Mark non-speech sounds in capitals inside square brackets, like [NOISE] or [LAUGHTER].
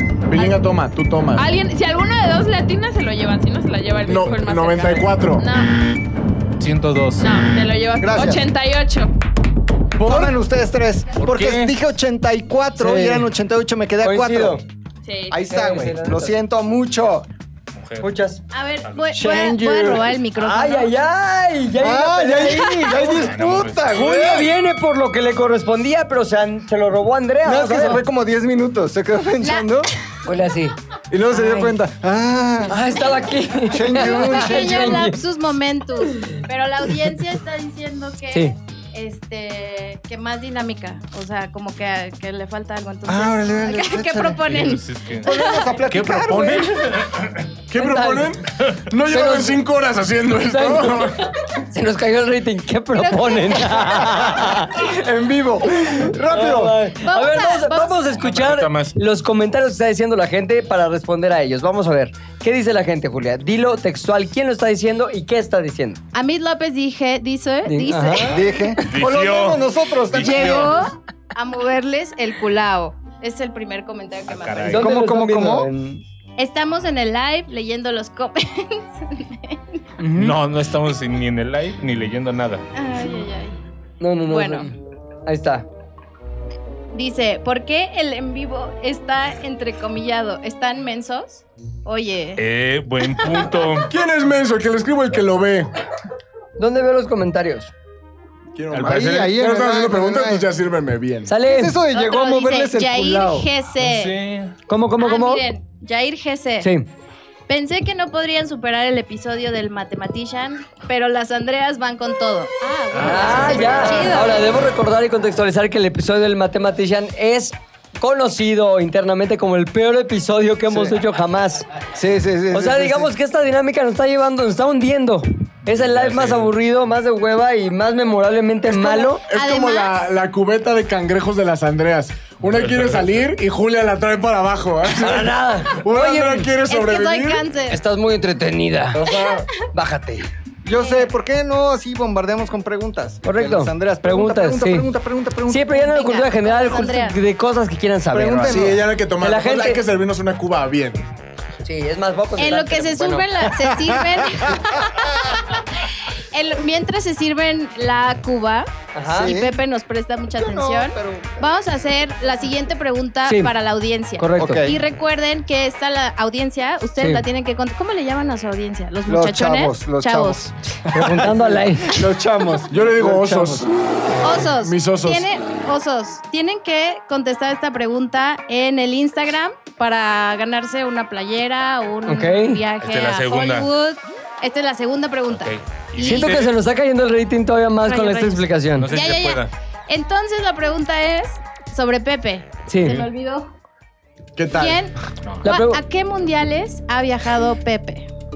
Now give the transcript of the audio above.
Pilinga toma, tú tomas. Alguien, si alguno de dos latinas se lo llevan, si no se la lleva el que No, fue el más 94. cercano. No, 102. no, te lo llevas. Gracias. 88. Tomen ustedes tres. Porque qué? dije 84 Sí. y eran 88, me quedé a 4. Coincido. Sí. Ahí Sí, está, sí, güey. la Lo neta. siento mucho. Mujer. Muchas. A ver, voy, voy a, Change voy a you. robar el micrófono. ¡Ay, ay, ay! Ya Ah, iba ya a hay, pedir. ya hay disputa, güey. Julia viene por lo que le correspondía, pero se, han- se lo robó a Andrea. No, es que se Vamos a fue ver. como 10 minutos. Se quedó pensando. Julia, sí. Y luego se dio Ay. cuenta. Ah, Ah, estaba aquí. [LAUGHS] Shen Yun, un Shen pequeño Shen Yun. lapsus momentum. Pero la audiencia está diciendo que. Sí. Este, que más dinámica, o sea, como que, que le falta algo. Entonces, Ah, órale, órale, ¿qué, échale. proponen? Pues es que- Vamos a ¿Qué platicar, güey. proponen? ¿Qué proponen? No Se llevan nos- cinco horas haciendo esto. Se nos cayó el rating. ¿Qué proponen? en vivo. [LAUGHS] Rápido. a ver, Vamos a- vamos, a- vamos- vamos a escuchar Una más. los comentarios que está diciendo la gente para responder a ellos. Vamos a ver. ¿Qué dice la gente, Julia? Dilo textual. ¿Quién lo está diciendo y qué está diciendo? Amit López dije, dice, Di- dice, Ajá. Dije. Dició. O lo vemos nosotros también. Dició. llegó a moverles el culao. Es el primer comentario que me caray. apareció. ¿Dónde lo ¿Cómo, están viendo? cómo, cómo? En- Estamos en el live leyendo los [LAUGHS] comments. No, no estamos ni en el live ni leyendo nada. Ay, ay, ay. No, no, no. Bueno. no. Ahí está. Dice, ¿por qué el en vivo está entrecomillado? ¿Están mensos? Oye. Eh, buen punto. ¿Quién es menso? El que le escribo, el que lo ve. ¿Dónde veo los comentarios? Quiero Al más. parecer- ahí, Ya no están haciendo ¿verdad? preguntas, pues ya sírvenme bien. Sale. ¿Qué es eso de llegó a Otro dice, moverles el Jair culao? GC. Ah, Sí. ¿Cómo, cómo, Ah, cómo? miren, Jair GC. Sí. Pensé que no podrían superar el episodio del Mathematician, pero las Andreas van con todo. Ah, bueno, Ah, eso sí está chido. ya. Ahora, debo recordar y contextualizar que el episodio del Mathematician es conocido internamente como el peor episodio que hemos Sí. hecho jamás. Sí, sí, sí. O sí, sea, sí, digamos sí. que esta dinámica nos está llevando, nos está hundiendo. Es el live más aburrido, más de hueva y más memorablemente malo. Es como la, Además- la cubeta de cangrejos de las Andreas. Una [LAUGHS] quiere salir y Julia la trae para abajo. ¿eh? Para nada. Una Andrea Oye, quiere Es que soy sobrevivir. cáncer. estás muy entretenida. Ajá. Bájate. Yo sé, ¿por qué no así bombardeamos con preguntas? Porque Correcto. las Andreas, Preguntas, pregunta, sí. pregunta, pregunta, pregunta. Siempre ya en la Venga, cultura general vamos, Andrea. de cosas que quieran saber. Pregunta- ¿verdad? [LAUGHS] Sí, ella hay que tomar. La La gente... gente- Hay que servirnos una cuba bien. Sí, es más poco. pues, En lo que se bueno. suben, la- se sirven. [LAUGHS] El- mientras se sirven la cuba, Ajá. y Pepe nos presta mucha Yo no, atención, pero- vamos a hacer la siguiente pregunta Sí. para la audiencia. Correcto. Ok. Y recuerden que está la audiencia, ustedes Sí. la tienen que contar. ¿Cómo le llaman a su audiencia? Los Los muchachones. chavos, los chavos. Preguntando al aire. Los chamos. Yo le digo Los osos. Osos. Mis osos. Tienen, osos. Tienen que contestar esta pregunta en el Instagram para ganarse una playera, un Ok. viaje Esta es la a segunda. Hollywood. Esta es la segunda pregunta. Ok. Y Siento dice- que se nos está cayendo el rating todavía más Rayo, con esta rayos. explicación. No sé Ya, si ya, se ya. pueda. Entonces la pregunta es sobre Pepe. Sí. Se me olvidó. ¿Qué tal? ¿Quién? La pregu- ¿A qué mundiales ha viajado Pepe?